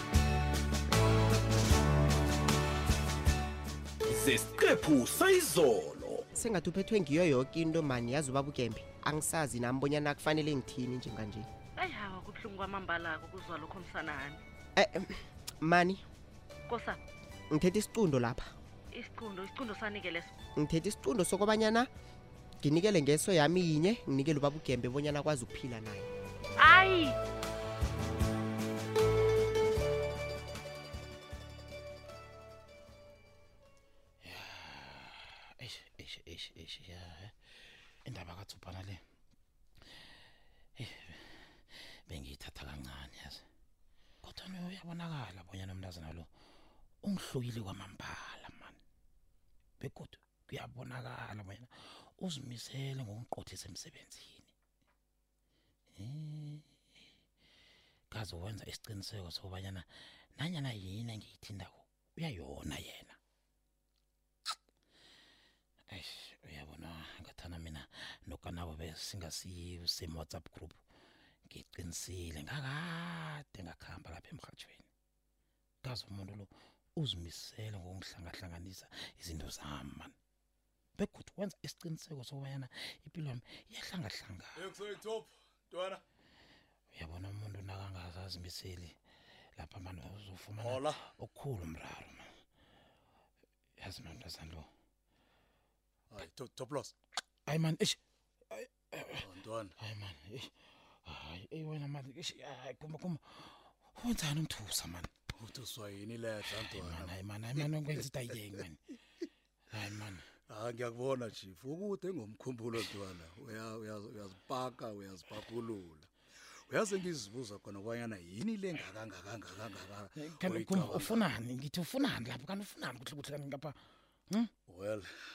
zesiqephu sayizolo sengathi uphethwe ngiyo yoke into mani yazi ubaba ukembe angisazi nami bonyana kufanele ngithini njenganje ayi hawa kubuhlungu kwamambalako kuzwa lokho msanami Eh, em, mani kosa ngithethe isicundo lapha isicundo isicundo sanike leso ngithethe isicundo sokobanyana nginikele ngeso yami yinye nginikele ubaba ugembe bonyana akwazi ukuphila naye ayi eish eish eish eish ya he. indaba kathubhana le Eish, bengiyithatha kancane yazi kodwa no uyabonakala bonyana umntazana lo ungihlukile kwamambala mani begodwa kuyabonakala bonyana uzimisele ngokungiqothisa emsebenzini Eh, kaze wenza isiqiniseko sokubanyana nanyana yini engiyithindako uyayona yena eish uyabona ngathana mina nokanabo besingasiyo-same whatsapp group ngiqinisile ngakade ngakuhamba lapha emrhatshweni kazi umuntu lo uzimisele ngokungihlangahlanganisa izinto zami mani begudu wenza isiqiniseko sokubanyana impilo yami iyahlangahlangana ekusayitop ntwana uyabona umuntu nakangazazimiseli lapha mani uzofumana hola okukhulu mraro man yazi nomntazana lo hayi to- toplos hayi mani eish Oh, ntwana hayi mani eish hayi eyi wena mani eish hayi kuma kuma wenzani umthusa mani uthi uswa yini leda hayi mani ntwana hayi mani hayi mani ongwenza into ayiyeke mani hayi mani ha Ah, ngiyakubona chief ukude ngomkhumbulo ntwana Uya- uya- uyazipaka uyazipakulula uyaze ngizibuza khona kwanyana yini le kanti kuma ngakangakangakangaka ufunani ngithi ufunani lapha kanti ufunani kuhle kuhle kanti ngapha Hm? well